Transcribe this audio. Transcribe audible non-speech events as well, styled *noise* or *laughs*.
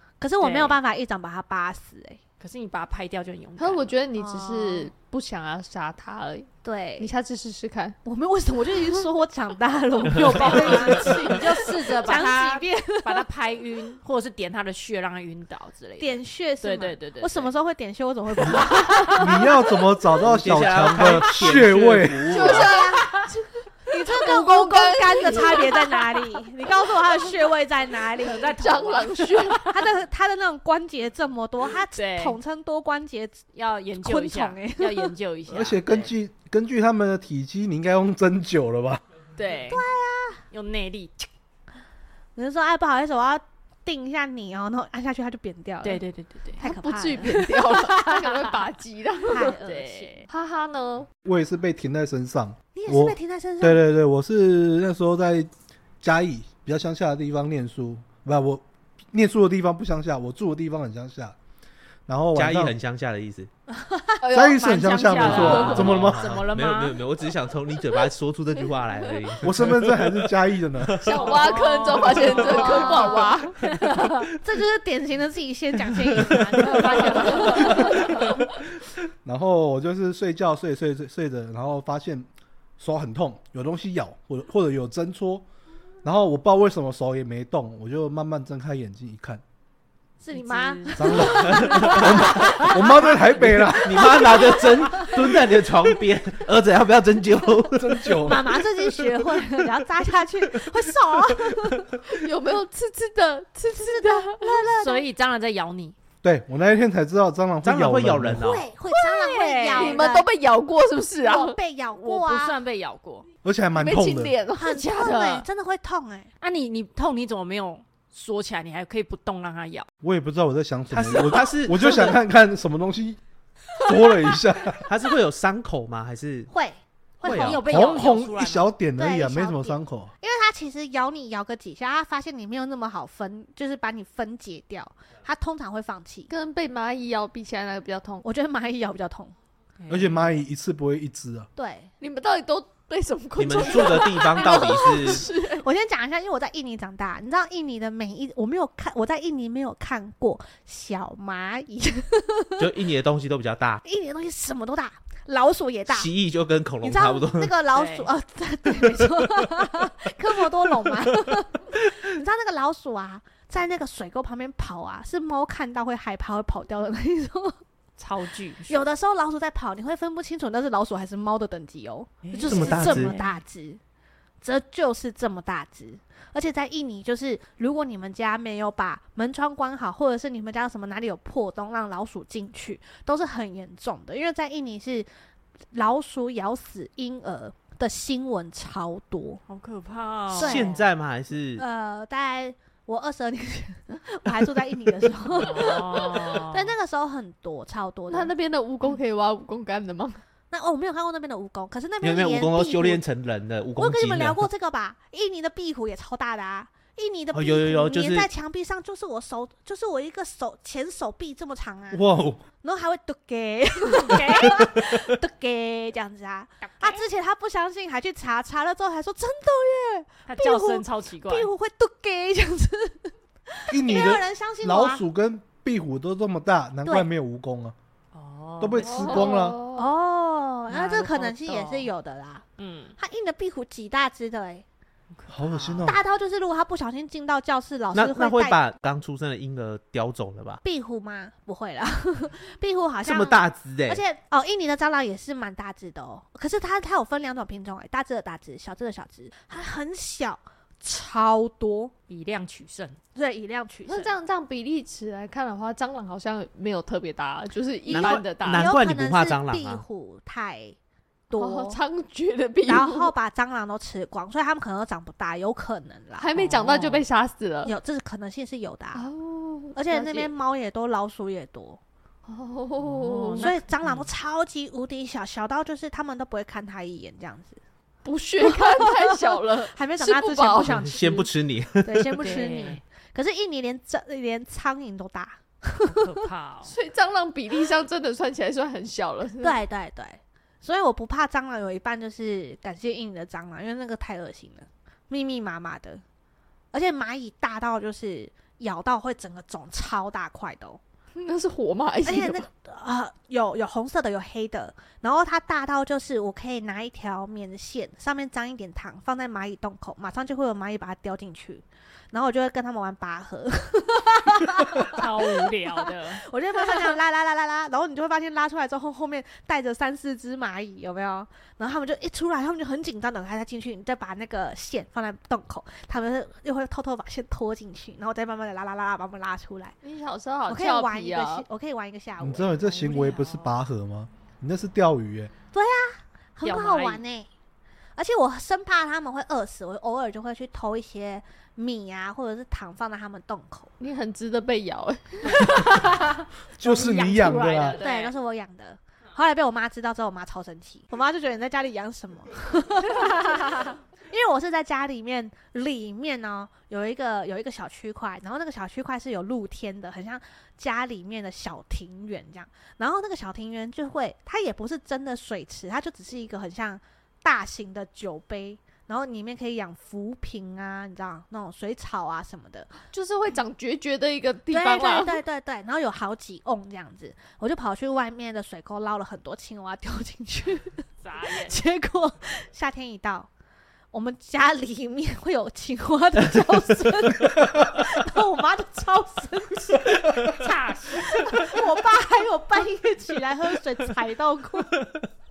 可是我没有对办法一掌把它扒死、欸，哎，可是你把他拍掉就很勇可敢是了。我觉得你只哦是不想要杀他而已。你对，下次试试看。我们为什么我就已经说我长大了，我没有办法你就试着把讲他几遍把他拍晕，或者是点他的血让他晕倒之类的。点穴是对吗对对对，我什对么时候会点穴？我怎么会不知道？你要怎么找到小强的穴穴位？啊你这跟蜈蚣干的差别在哪里？你告诉我它的穴位在哪里？在蟑螂穴，它的它的那种关节这么多，它对统称多关节要研究昆一虫下，哎、欸要研究一下。 *laughs* 而且根据根据他们的体积，你应该用针灸了吧？对对啊，用内力，你就说哎，不好意思，我要定一下你哦，然后按下去它就扁掉了。对，对对对对。太可怕不了，至于扁掉 *laughs* 了，他可能会拔鸡的。太恶心。对，哈哈呢，我也是被停在身上。你也是我被停在身上？对对对，我是那时候在嘉义比较乡下的地方念书，不，我念书的地方不乡下，我住的地方很乡下。然后嘉晚义上很乡下的意思，哎嘉义呦，是很乡下，没蛮乡下的啊错。怎么了吗？怎么了没有吗没有没有，我只是想从你嘴巴说出这句话来而已。我身份证还是嘉义的呢。 *laughs* 想挖坑之后发现这个坑不好挖，这就是典型的自己先讲先赢嘛，你有没有发现吗然后我就是睡觉睡睡睡睡着，然后发现手很痛，有东西咬，或者或者有针戳，然后我不知道为什么手也没动，我就慢慢睁开眼睛一看，是你妈一，只蟑 *laughs* 螂，我妈在台北啦，你妈拿着针蹲在你的床边，儿子要不要针灸？针灸，妈妈最近学会了，然后扎下去会手啊，有没有刺刺的、刺刺的？所以蟑螂在咬你，对我那一天才知道蟑螂蟑螂会咬人的哦。会蟑螂会咬人，你们都被咬过是不是啊？我被咬我过不啊，算被咬过。而且还蛮 *laughs* 没痛清的。脸，很假痛哎，的。真的会痛哎，啊你，你痛你怎么没有缩起来？你还可以不动让它咬？我也不知道我在想什它是么，我它是我就想看看什么东西戳了一下，它是会有伤口吗？还是会会会啊痛你。有被咬红咬出红来一吗？小点而已啊，对一小没什么伤口。因为它其实咬你咬个几下，它发现你没有那么好分，就是把你分解掉，它通常会放弃。跟被蚂蚁咬比起来，哪个比较痛？我觉得蚂蚁咬比较痛，而且蚂蚁一次不会一只啊，对你们到底都被什么你昆们虫住的地方到底是？ *laughs* 我先讲一下，因为我在印尼长大，你知道印尼的每一我没有看，我在印尼没有看过小蚂蚁， *laughs* 就印尼的东西都比较大，印尼的东西什么都大，老鼠也大。蜥蜴就跟恐你龙知差道不多。那个老鼠对哦， *laughs* 对对，没错，科摩多龙嘛。 *laughs* 你知道那个老鼠啊，在那个水沟旁边跑啊，是猫看到会害怕会跑掉的那一种。 *laughs* 超巨有的时候老鼠在跑，你会分不清楚那是老鼠还是猫的等级哦，诶就是这么大这只么大只，这就是这么大只。而且在印尼，就是如果你们家没有把门窗关好，或者是你们家什么哪里有破洞让老鼠进去，都是很严重的。因为在印尼是老鼠咬死婴儿的新闻超多。好可怕哦对现在吗？还是呃，大概我二十二年前我还住在印尼的时候，哦但那个时候很多，超多的。那那边的蜈蚣可以挖蜆蚣干的吗？那哦，我没有看过那边的蜈蚣，可是那因边为的蜈岩蚣都壁修虎炼成人了，蜈我有蚣跟你精们聊了。过这个吧？印尼的壁虎也超大的啊！印尼的哦壁有有有虎就是粘在墙壁上，就是我手，就是我一个手前手臂这么长啊，哇哦，然后还会嘟给嘟给这样子啊。哎啊，之前他不相信，还去查，查了之后还说真的 *laughs* 它壁叫虎声超奇怪，壁虎会嘟给这样子，印尼没有的人相信我老啊。鼠跟壁虎都这么大，难怪对没有蜈蚣啊，哦都被吃光了。哦，哦，那这哪个可都能性也懂是有的啦。嗯，他印的壁虎几大只的哎，好恶心哦！大到就是如果他不小心进到教室，老嗯那师那会带把刚出生的婴儿叼走了吧？壁虎吗？不会 *laughs* 啦，壁虎好这像么大只哎、而且哦，印尼的蟑螂也是蛮大只的哦。可是它它有分两种品种哎、大只的大只，小只的小只，它很小，超多，以量取胜，对，以量取胜那这。样这样比例尺来看的话，蟑螂好像没有特别大，就是一难般怪的难大。有怪可你不能怕是蟑螂啊壁虎太哦多，猖獗的壁虎，然后把蟑螂都吃光，所以它们可能都长不大，有可能 *laughs* 啦。还没长大就被杀死了。有这是可能性是有的、啊，哦，而且了那解边猫也多，老鼠也多，哦，所以蟑螂都超级无敌小，小到就是它们都不会看它一眼这样子。。不屑看太小了还没长吃大不之前饱不想吃，先不吃你， *laughs* 对，先不吃对你。可是印尼连蟑连苍蝇都大，好可怕哦 *laughs* 所以蟑螂比例上真的算起来算很小了。是吗，对对对，所以我不怕蟑螂，有一半就是感谢印尼的蟑螂，因为那个太恶心了，密密麻麻的，而且蚂蚁大到就是咬到会整个肿超大块的、哦， *laughs* 那哎是活蚂蚁而且那吗。呃有有红色的有黑的，然后它大到就是我可以拿一条棉线，上面沾一点糖，放在蚂蚁洞口，马上就会有蚂蚁把它叼进去，然后我就会跟他们玩拔河。超无聊的，我就会慢慢这样拉拉拉拉拉，然后你就会发现拉出来之后，后面带着三四只蚂蚁，有没有？然后他们就一出来，他们就很紧张，等它再进去，你再把那个线放在洞口，他们又会偷偷把线拖进去，然后再慢慢的拉拉拉拉把我们拉出来。你小时候好我可以调玩一皮个啊下，！我可以玩一个下午你知，道你这行为不是拔河吗？你那是钓鱼耶，欸很钓好蚂蚁玩呢、欸而且我生怕他们会饿死，我偶尔就会去偷一些米啊，或者是糖放在他们洞口。你很值得被咬哎。就是你养的啊啦。对，都是我养的。后来被我妈知道之后，我妈超生气，我妈就觉得你在家里养什么， *laughs* 因为我是在家里面里面呢、有一个有一个小区块，然后那个小区块是有露天的，很像家里面的小庭院这样。然后那个小庭院就会，它也不是真的水池，它就只是一个很像大型的酒杯。然后里面可以养浮萍啊，你知道那种水草啊什么的，就是会长决绝的一个地对方啊啦。对对对对，然后有好几瓮这样子，我就跑去外面的水沟捞了很多青蛙丢进去， *laughs* 眨眼，结果夏天一到。我们家里面会有青蛙的叫声，然后我妈就超生气，差死，我爸还有半夜起来喝水踩到过，他半